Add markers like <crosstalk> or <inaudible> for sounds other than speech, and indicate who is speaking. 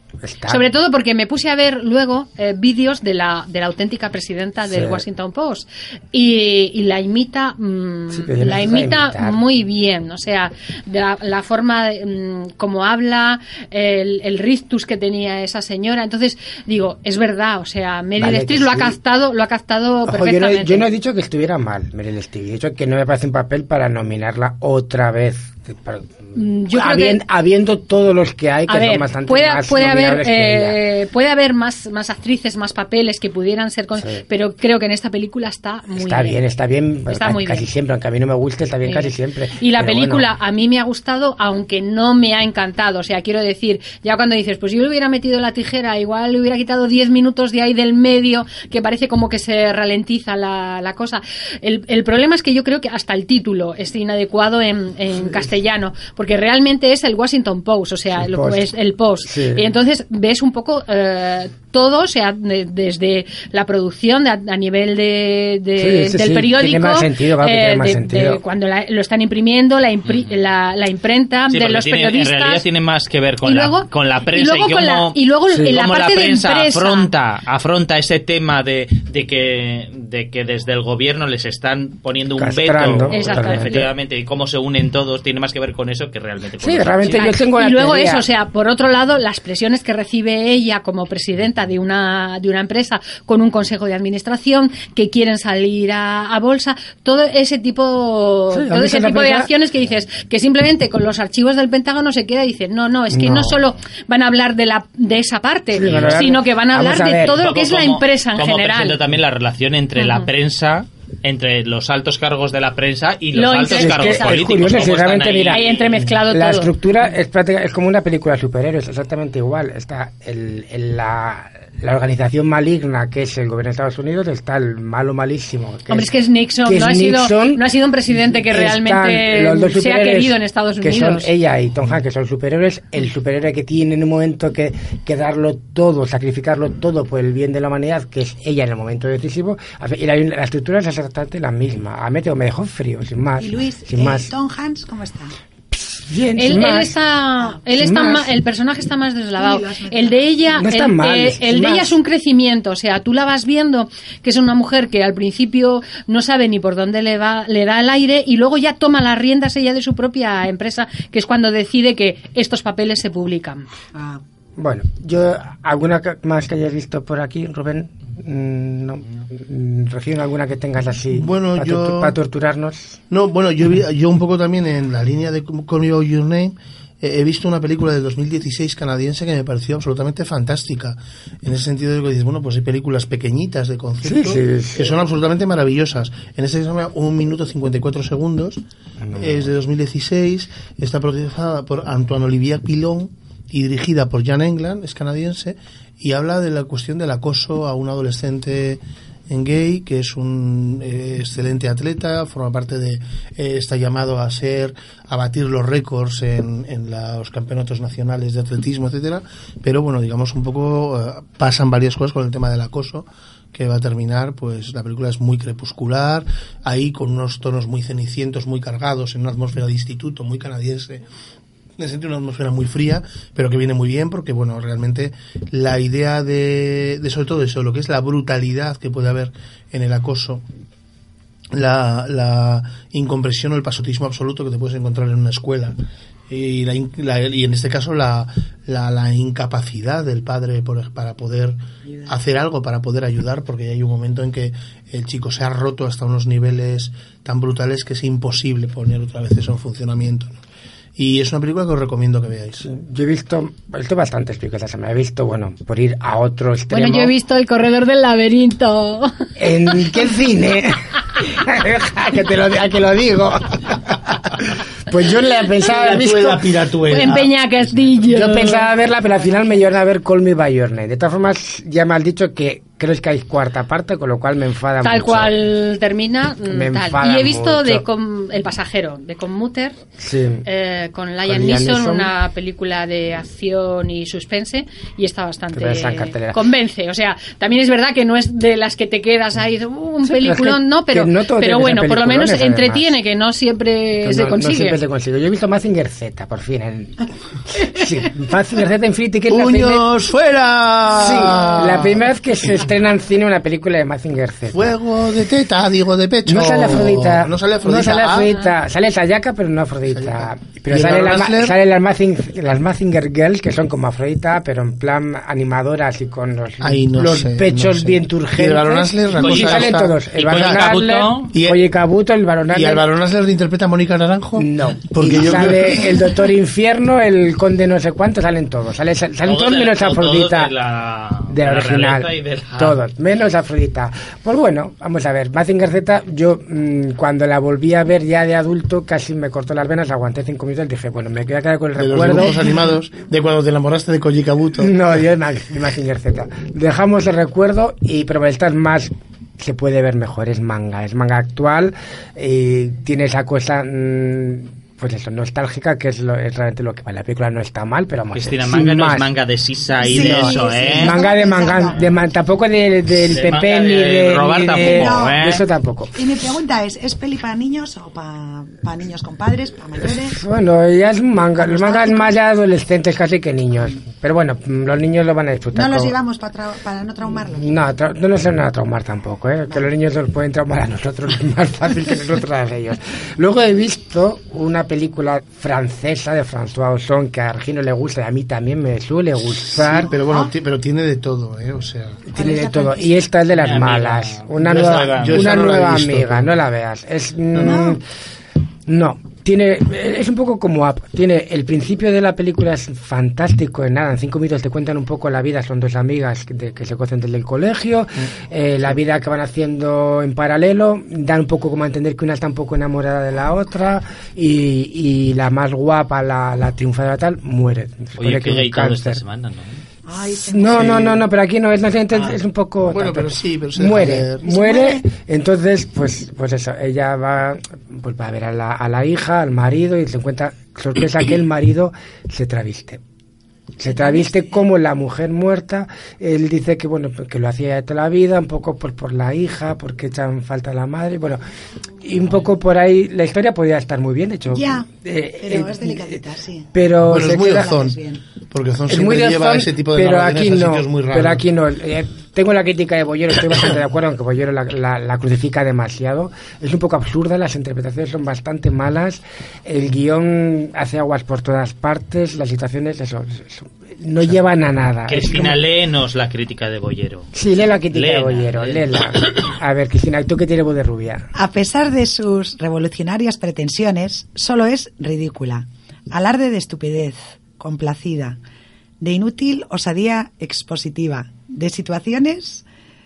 Speaker 1: Está-
Speaker 2: Sobre todo porque me puse a ver luego eh, vídeos de la, de la auténtica presidenta del
Speaker 1: Sí.
Speaker 2: Washington Post y, y la imita mm,
Speaker 1: Sí, pero ya
Speaker 2: la
Speaker 1: no se va a
Speaker 2: imita
Speaker 1: imitar.
Speaker 2: muy bien, o sea, de la, la forma de, mm, como habla, el, el rictus que tenía esa señora. Entonces digo, es verdad, o sea, Meryl
Speaker 1: Vale,
Speaker 2: Streep
Speaker 1: que
Speaker 2: lo ha
Speaker 1: sí.
Speaker 2: captado, lo ha captado
Speaker 1: Ojo, yo, no,
Speaker 2: perfectamente.
Speaker 1: he- yo no he dicho que estuviera mal Meryl Streep, he dicho que no me parece un papel para nominarla otra vez. Para-
Speaker 2: Mm, yo creo
Speaker 1: Habien-
Speaker 2: que-
Speaker 1: habiendo todos los que hay, que
Speaker 2: A ver,
Speaker 1: son bastante
Speaker 2: puede,
Speaker 1: más
Speaker 2: puede haber
Speaker 1: nominables que ella.
Speaker 2: eh, puede haber más más actrices, más papeles que pudieran ser, con-
Speaker 1: Sí.
Speaker 2: pero creo que en esta película está muy
Speaker 1: está bien, está bien,
Speaker 2: Está
Speaker 1: ca-
Speaker 2: muy
Speaker 1: casi
Speaker 2: bien.
Speaker 1: siempre, aunque a mí no me guste, está bien
Speaker 2: Sí.
Speaker 1: casi siempre.
Speaker 2: Y la
Speaker 1: Pero
Speaker 2: película
Speaker 1: bueno,
Speaker 2: a mí me ha gustado, aunque no me ha encantado. O sea, quiero decir, ya cuando dices, pues yo le hubiera metido la tijera, igual le hubiera quitado 10 minutos de ahí del medio, que parece como que se ralentiza la, la cosa. El, el problema es que yo creo que hasta el título es inadecuado en, en castellano, porque realmente es el Washington Post, o sea,
Speaker 1: El
Speaker 2: lo-
Speaker 1: Post.
Speaker 2: es el Post.
Speaker 1: Sí.
Speaker 2: Y entonces ves un poco eh, todo, o sea, de- desde la producción de- a, a nivel de, de-
Speaker 1: Sí, sí,
Speaker 2: del
Speaker 1: sí,
Speaker 2: periódico, eh,
Speaker 1: tiene más sentido, claro que tiene más
Speaker 2: de-
Speaker 1: sentido.
Speaker 2: de cuando la- lo están imprimiendo, la, impri- la, la imprenta
Speaker 3: Sí,
Speaker 2: de
Speaker 3: porque
Speaker 2: los
Speaker 3: tiene-
Speaker 2: periodistas.
Speaker 3: En realidad tiene más que ver con,
Speaker 2: Y
Speaker 3: la,
Speaker 2: luego-
Speaker 3: con la
Speaker 2: y
Speaker 3: prensa y,
Speaker 2: luego con la-
Speaker 3: cómo,
Speaker 2: y luego en la
Speaker 3: cómo
Speaker 2: parte de
Speaker 3: prensa
Speaker 2: empresa.
Speaker 3: afronta, afronta ese tema de, de, que, de que desde el gobierno les están poniendo un
Speaker 1: Castrando,
Speaker 3: veto. pues,
Speaker 2: Exactamente.
Speaker 3: Efectivamente, y cómo se unen todos tiene más que ver con eso que realmente con
Speaker 1: Sí,
Speaker 3: los
Speaker 1: realmente
Speaker 3: archivos.
Speaker 1: yo tengo la
Speaker 2: y luego
Speaker 1: teoría.
Speaker 2: eso, o sea, por otro lado, las presiones que recibe ella como presidenta alta de una, de una empresa con un consejo de administración, que quieren salir a, a bolsa, todo ese tipo,
Speaker 1: Sí, a mí
Speaker 2: todo
Speaker 1: se
Speaker 2: ese
Speaker 1: me
Speaker 2: tipo de
Speaker 1: aplica-
Speaker 2: acciones que dices, que simplemente con los archivos del Pentágono se queda y dicen, no, no, es que no,
Speaker 4: No.
Speaker 2: solo van a hablar de la, de esa parte,
Speaker 1: Sí, van a hablar-
Speaker 2: sino que van a
Speaker 1: Vamos
Speaker 2: hablar
Speaker 1: a
Speaker 2: de
Speaker 1: ver.
Speaker 2: todo lo que es la
Speaker 3: Como-
Speaker 2: empresa en
Speaker 3: como presenta
Speaker 2: general.
Speaker 3: también la relación entre la prensa, entre los altos cargos de la prensa y los
Speaker 2: Lo
Speaker 3: altos
Speaker 2: interesante-
Speaker 3: cargos
Speaker 2: Es que es
Speaker 3: políticos.
Speaker 1: curioso,
Speaker 3: cómo están
Speaker 1: sinceramente,
Speaker 3: ahí.
Speaker 1: mira,
Speaker 2: Ahí entremezclado
Speaker 1: La
Speaker 2: todo.
Speaker 1: estructura es, práctica- es como una película de superhéroes, exactamente igual. Está el, el- la, la organización maligna que es el gobierno de Estados Unidos, está el malo malísimo.
Speaker 2: Hombre, es que es Nixon,
Speaker 1: que es
Speaker 2: no, ha sido,
Speaker 1: Nixon.
Speaker 2: no ha sido un presidente que
Speaker 1: Están los
Speaker 2: realmente
Speaker 1: dos
Speaker 2: sea
Speaker 1: superhéroes
Speaker 2: querido en Estados
Speaker 1: que
Speaker 2: Unidos.
Speaker 1: son ella y Tom Hanks, que son superhéroes, el superhéroe que tiene en un momento que, que darlo todo, sacrificarlo todo por el bien de la humanidad, que es ella en el momento decisivo, y la, la estructura es exactamente la misma. A mí te- me dejó frío, sin más.
Speaker 5: Y Luis,
Speaker 1: sin
Speaker 5: eh,
Speaker 1: Ah, más.
Speaker 5: Tom Hanks, ¿cómo está?
Speaker 1: Bien,
Speaker 2: Él,
Speaker 1: sin
Speaker 2: él
Speaker 1: más.
Speaker 2: está, él
Speaker 1: Sin
Speaker 2: está
Speaker 1: más.
Speaker 2: ma- el personaje está más deslavado.
Speaker 5: Sí, lo has metido.
Speaker 2: El de ella,
Speaker 1: No está
Speaker 2: el,
Speaker 1: mal,
Speaker 2: eh,
Speaker 1: es-
Speaker 2: el
Speaker 1: es
Speaker 2: de ella
Speaker 1: más.
Speaker 2: es un crecimiento. O sea, tú la vas viendo que es una mujer que al principio no sabe ni por dónde le va, le da el aire y luego ya toma las riendas ella de su propia empresa, que es cuando decide que estos papeles se publican.
Speaker 5: Ah,
Speaker 1: Bueno, yo alguna ca- más que hayas visto por aquí, Rubén, Mm, no, Mm, recién alguna que tengas así
Speaker 4: Bueno,
Speaker 1: para,
Speaker 4: yo-
Speaker 1: para torturarnos.
Speaker 4: No, bueno, yo, vi- yo un poco también en la línea de Call Me By Your Name eh, he visto una película de 2016 canadiense que me pareció absolutamente fantástica. En ese sentido de que dices, bueno, pues hay películas pequeñitas de concepto
Speaker 1: Sí, sí, sí.
Speaker 4: que son absolutamente maravillosas. En este que se llama 1 minuto 54 segundos, es de 2016, está protagonizada por Antoine Olivier Pilon y dirigida por Jan England, es canadiense, y habla de la cuestión del acoso a un adolescente en gay, que es un eh, excelente atleta, forma parte de, eh, está llamado a ser, a batir los récords en, en la- los campeonatos nacionales de atletismo, etcétera, pero bueno, digamos un poco eh, pasan varias cosas con el tema del acoso, que va a terminar, pues la película es muy crepuscular, ahí con unos tonos muy cenicientos, muy cargados, en una atmósfera de instituto muy canadiense, me sentí una atmósfera muy fría, pero que viene muy bien porque, bueno, realmente la idea de, de sobre todo eso, lo que es la brutalidad que puede haber en el acoso, la, la incompresión o el pasotismo absoluto que te puedes encontrar en una escuela. Y, la in- la- y en este caso la, la, la incapacidad del padre por- para poder hacer algo, para poder ayudar, porque hay un momento en que el chico se ha roto hasta unos niveles tan brutales que es imposible poner otra vez eso en funcionamiento. ¿no? Y es una película que os recomiendo que veáis.
Speaker 1: Yo he visto, he visto bastantes películas, se me he visto, bueno, por ir a otro extremo.
Speaker 2: Bueno, yo he visto El Corredor del Laberinto.
Speaker 1: ¿En qué cine? Deja <laughs> que te lo, a que lo digo. pues yo la pensaba haber visto. Pues, ah,
Speaker 2: en Peña Castillo.
Speaker 1: Yo pensaba verla, pero al final me llevaron a ver Call Me By Your Name. De todas formas, ya me han dicho que creo que hay cuarta parte, con lo cual me enfada
Speaker 2: Tal
Speaker 1: mucho.
Speaker 2: cual termina. mm,
Speaker 1: Me
Speaker 2: tal.
Speaker 1: enfada
Speaker 2: Y he visto
Speaker 1: mucho.
Speaker 2: de Com- El pasajero, de Commuter,
Speaker 1: Sí.
Speaker 2: eh, con Liam
Speaker 1: Liam
Speaker 2: Neeson,
Speaker 1: Neeson.
Speaker 2: una película de acción y suspense, y está bastante.
Speaker 1: Que ves en cartelera.
Speaker 2: Convence. O sea, también es verdad que no es de las que te quedas ahí, "Uh, un
Speaker 1: Sí, pero es
Speaker 2: peliculón,
Speaker 1: que-
Speaker 2: no, pero,
Speaker 1: que no todo tiene
Speaker 2: pero
Speaker 1: que
Speaker 2: bueno,
Speaker 1: ser
Speaker 2: por lo menos
Speaker 1: peliculones,
Speaker 2: entretiene,
Speaker 1: además.
Speaker 2: que no siempre
Speaker 1: Que
Speaker 2: se
Speaker 1: no- no
Speaker 2: consigue. Pues
Speaker 1: siempre se consigue. Yo he visto Mazinger Z, por fin.
Speaker 2: <laughs>
Speaker 1: En... sí, Mazinger Z en Free Ticket. la primera-
Speaker 4: ¡Puños fuera!
Speaker 1: Sí, la primera vez que se estrena en cine una película de Mazinger Z.
Speaker 4: Fuego de teta, digo de pecho.
Speaker 1: No sale Afrodita.
Speaker 4: No sale Afrodita.
Speaker 1: No sale
Speaker 4: Ah,
Speaker 1: Afrodita. Sale Sayaka, pero no Afrodita.
Speaker 4: Sayaka.
Speaker 1: Pero
Speaker 4: ¿Y el
Speaker 1: sale,
Speaker 4: Lord
Speaker 1: la ma-
Speaker 4: Russell?
Speaker 1: sale las, Mazing- las Mazinger Girls, que son como Afrodita, pero en plan animadoras y con los,
Speaker 4: Ahí no
Speaker 1: los
Speaker 4: sé, no
Speaker 1: pechos
Speaker 4: sé.
Speaker 1: bien
Speaker 4: Y el
Speaker 1: turgentes.
Speaker 4: Baron Asler, la
Speaker 1: y
Speaker 4: cosa
Speaker 1: salen
Speaker 4: está-
Speaker 1: todos.
Speaker 3: y
Speaker 1: El Baron
Speaker 3: Polly Cabuto.
Speaker 1: Asler, Oye Cabuto, el Baron
Speaker 4: ¿Y al
Speaker 1: Asler.
Speaker 4: Barón Asler le interpreta Mónica Naranjo?
Speaker 1: No,
Speaker 4: Porque
Speaker 1: Y
Speaker 4: yo
Speaker 1: sale
Speaker 4: creo-
Speaker 1: el Doctor Infierno, el Conde no sé cuánto, salen todos. Sale, salen todos,
Speaker 3: Todos de la-
Speaker 1: menos
Speaker 3: todos
Speaker 1: Afrodita. de
Speaker 3: De la,
Speaker 1: la
Speaker 3: de la
Speaker 1: original.
Speaker 3: realeza y de la-
Speaker 1: Todos, menos Afrodita. Pues bueno, vamos a ver. Mazinger Z, yo mm, cuando la volví a ver ya de adulto, casi me cortó las venas, aguanté cinco minutos y dije, bueno, me queda quedar con el
Speaker 4: De los
Speaker 1: recuerdo. <laughs>
Speaker 4: dibujos animados, de cuando te enamoraste de Koji Kabuto.
Speaker 1: No, yo de Ma- de Mazinger Z. Dejamos el recuerdo y pero estas más se puede ver mejor, es manga, es manga actual y tiene esa cosa mm, pues eso, nostálgica, que es, lo- es realmente lo que vale. La película no está mal, pero vamos.
Speaker 3: Cristina,
Speaker 1: sin
Speaker 3: manga no es
Speaker 1: más.
Speaker 3: manga de sisa y
Speaker 5: Sí,
Speaker 3: de
Speaker 5: no,
Speaker 3: eso,
Speaker 5: sí,
Speaker 3: ¿eh?
Speaker 5: sí.
Speaker 1: Manga de manga, de man- tampoco de- del
Speaker 3: De
Speaker 1: PP
Speaker 3: manga
Speaker 1: ni
Speaker 3: de
Speaker 1: de.
Speaker 3: robar
Speaker 1: ni
Speaker 3: tampoco,
Speaker 1: de
Speaker 3: ¿eh?
Speaker 1: Eso tampoco.
Speaker 5: Y mi pregunta es, ¿es peli para niños o para, para niños con padres, para mayores?
Speaker 1: Bueno, ya es un manga. Los mangas más ya adolescentes casi que niños. Pero bueno, mm, los niños lo van a disfrutar.
Speaker 5: No los
Speaker 1: como-
Speaker 5: llevamos para, tra- para no traumarlos.
Speaker 1: No, tra- no nos van a traumar tampoco, ¿eh? que los niños nos pueden traumar a nosotros es más fácil que nosotros a ellos. Luego he visto una película francesa de François Ozon que a Argino le gusta y a mí también me suele gustar. Ah.
Speaker 4: Sí, pero bueno, ti- pero tiene de todo, ¿eh? O sea,
Speaker 1: Tiene de
Speaker 5: Esa
Speaker 1: todo.
Speaker 5: francesa.
Speaker 1: Y esta es de las
Speaker 3: Mi amiga.
Speaker 1: malas. Una
Speaker 3: Yo esa no
Speaker 1: nueva,
Speaker 3: la-
Speaker 4: yo
Speaker 1: una
Speaker 4: esa no la he
Speaker 1: nueva
Speaker 4: visto,
Speaker 1: amiga,
Speaker 4: pero-
Speaker 1: no la veas. Es, mm,
Speaker 5: no.
Speaker 1: no. Tiene, es un poco como Up. Tiene, el principio de la película es fantástico. En nada, en cinco minutos te cuentan un poco la vida. Son dos amigas de- que se conocen desde el colegio. eh, la vida que van haciendo en paralelo. Dan un poco como a entender que una está un poco enamorada de la otra. Y, y la más guapa, la, la triunfadora tal, muere. Se
Speaker 3: Oye,
Speaker 1: supone
Speaker 3: qué
Speaker 1: es un
Speaker 3: gaitado esta
Speaker 1: cáncer.
Speaker 3: semana, ¿no?
Speaker 5: Ay, se-
Speaker 1: No, no, no, no, pero aquí no es, no, es, es un poco...
Speaker 4: Ah. Bueno,
Speaker 1: tal,
Speaker 4: pero sí, pero se deja
Speaker 1: muere,
Speaker 4: leer.
Speaker 1: muere, entonces, pues, pues eso, ella va, pues va a ver a la, a la hija, al marido, y se encuentra, sorpresa que el marido se traviste. Se traviste como la mujer muerta, él dice que bueno, que lo hacía de toda la vida, un poco por, por la hija, porque echan falta a la madre, bueno, y un poco por ahí, la historia podría estar muy bien, de hecho.
Speaker 5: Ya,
Speaker 1: eh,
Speaker 5: pero
Speaker 1: eh,
Speaker 5: es delicadita, sí.
Speaker 1: Pero
Speaker 4: bueno,
Speaker 1: se
Speaker 4: es muy
Speaker 1: queda-
Speaker 4: ozón.
Speaker 5: bien.
Speaker 4: Porque ozón
Speaker 1: es muy
Speaker 4: siempre
Speaker 1: de
Speaker 4: lleva
Speaker 1: fan,
Speaker 4: ese tipo de
Speaker 1: pero
Speaker 4: narraciones
Speaker 1: aquí
Speaker 4: a
Speaker 1: no,
Speaker 4: sitios muy raros.
Speaker 1: pero aquí no. Eh, tengo la crítica de Bollero, estoy bastante de acuerdo, aunque Bollero la, la- la crucifica demasiado. Es un poco absurda, las interpretaciones son bastante malas, el guión hace aguas por todas partes, las situaciones eso, eso, no llevan a
Speaker 5: Ah,
Speaker 1: nada. Es
Speaker 3: Cristina,
Speaker 1: como-
Speaker 3: léenos la crítica de Bollero.
Speaker 1: Sí, lee la crítica
Speaker 3: Lena,
Speaker 1: de Bollero,
Speaker 3: Lena.
Speaker 1: léela. A ver, Cristina, ¿tú qué tienes voz de rubia?
Speaker 5: A pesar de sus revolucionarias pretensiones, solo es ridícula, alarde de estupidez, complacida, de inútil osadía expositiva, de situaciones